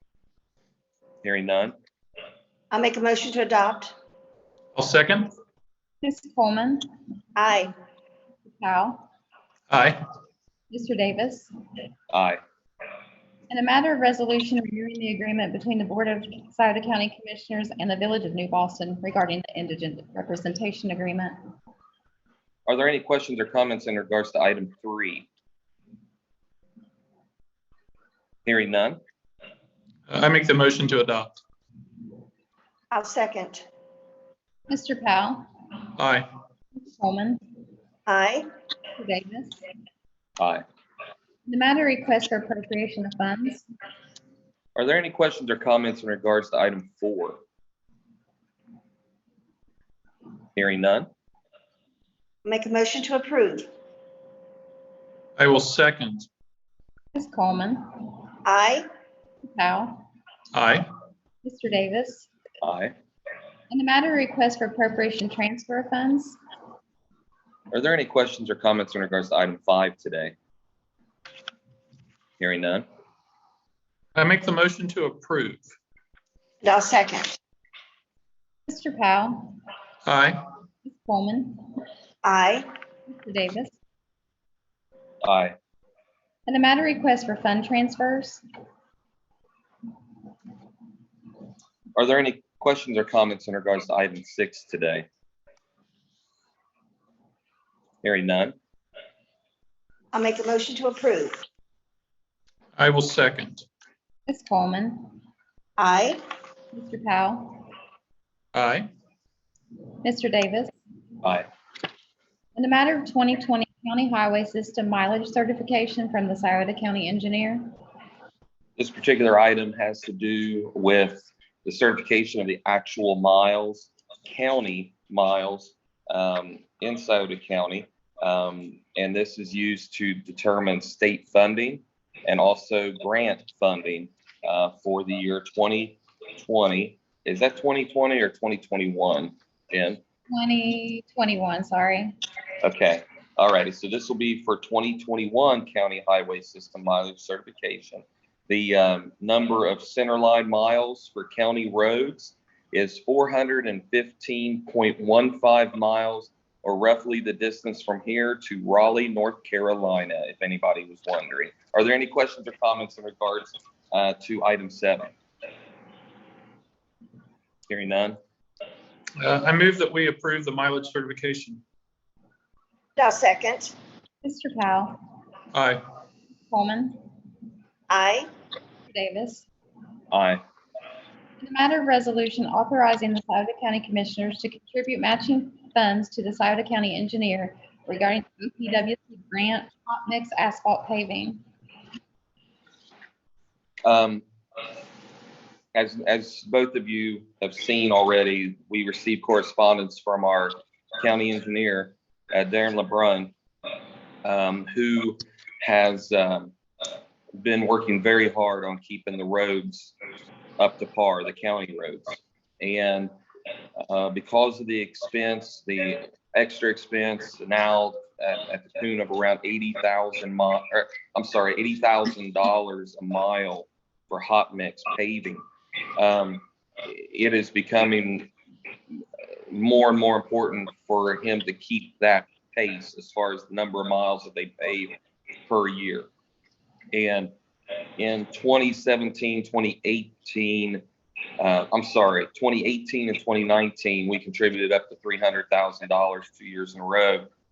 Hearing none. I make a motion to adopt. I'll second. Mrs. Coleman, Aye. Powell, Aye. Mr. Davis. Aye. In a matter of resolution reviewing the agreement between the Board of Souda County Commissioners and the Village of New Boston regarding the indigent representation agreement. Are there any questions or comments in regards to item three? Hearing none. I make the motion to adopt. I'll second. Mr. Powell, Aye. Mrs. Coleman, Aye. Mr. Davis. Aye. In the matter of request for appropriation of funds. Are there any questions or comments in regards to item four? Hearing none. Make a motion to approve. I will second. Mrs. Coleman, Aye. Powell, Aye. Mr. Davis. Aye. In the matter of request for appropriation transfer of funds. Are there any questions or comments in regards to item five today? Hearing none. I make the motion to approve. And I'll second. Mr. Powell, Aye. Mrs. Coleman, Aye. Mr. Davis. Aye. In the matter of request for fund transfers. Are there any questions or comments in regards to item six today? Hearing none. I'll make a motion to approve. I will second. Ms. Coleman, Aye. Mr. Powell, Aye. Mr. Davis. Aye. In the matter of 2020 county highway system mileage certification from the Souda County engineer. This particular item has to do with the certification of the actual miles, county miles, um, in Sauter County. Um, and this is used to determine state funding and also grant funding, uh, for the year twenty twenty. Is that twenty twenty or twenty twenty-one, Jen? 2021, sorry. Okay, all righty, so this will be for 2021 county highway system mileage certification. The um, number of centerline miles for county roads is 415.15 miles, or roughly the distance from here to Raleigh, North Carolina, if anybody was wondering. Are there any questions or comments in regards uh, to item seven? Hearing none, Uh, I move that we approve the mileage certification. And I'll second. Mr. Powell, Aye. Coleman, Aye. Mr. Davis. aye. In the matter of resolution authorizing the Souda County Commissioners to contribute matching funds to the Souda County engineer regarding the OPWC grant hot mix asphalt paving. Um, as, as both of you have seen already, we received correspondence from our county engineer, uh, Darren LeBrun, um, who has, um, been working very hard on keeping the roads up to par, the county roads. And, uh, because of the expense, the extra expense now at, at the tune of around eighty thousand mi, or I'm sorry, eighty thousand dollars a mile for hot mix paving. Um, it is becoming more and more important for him to keep that pace as far as the number of miles that they pave per year. And in 2017, 2018, uh, I'm sorry, 2018 and 2019, we contributed up to $300,000 two years in a row.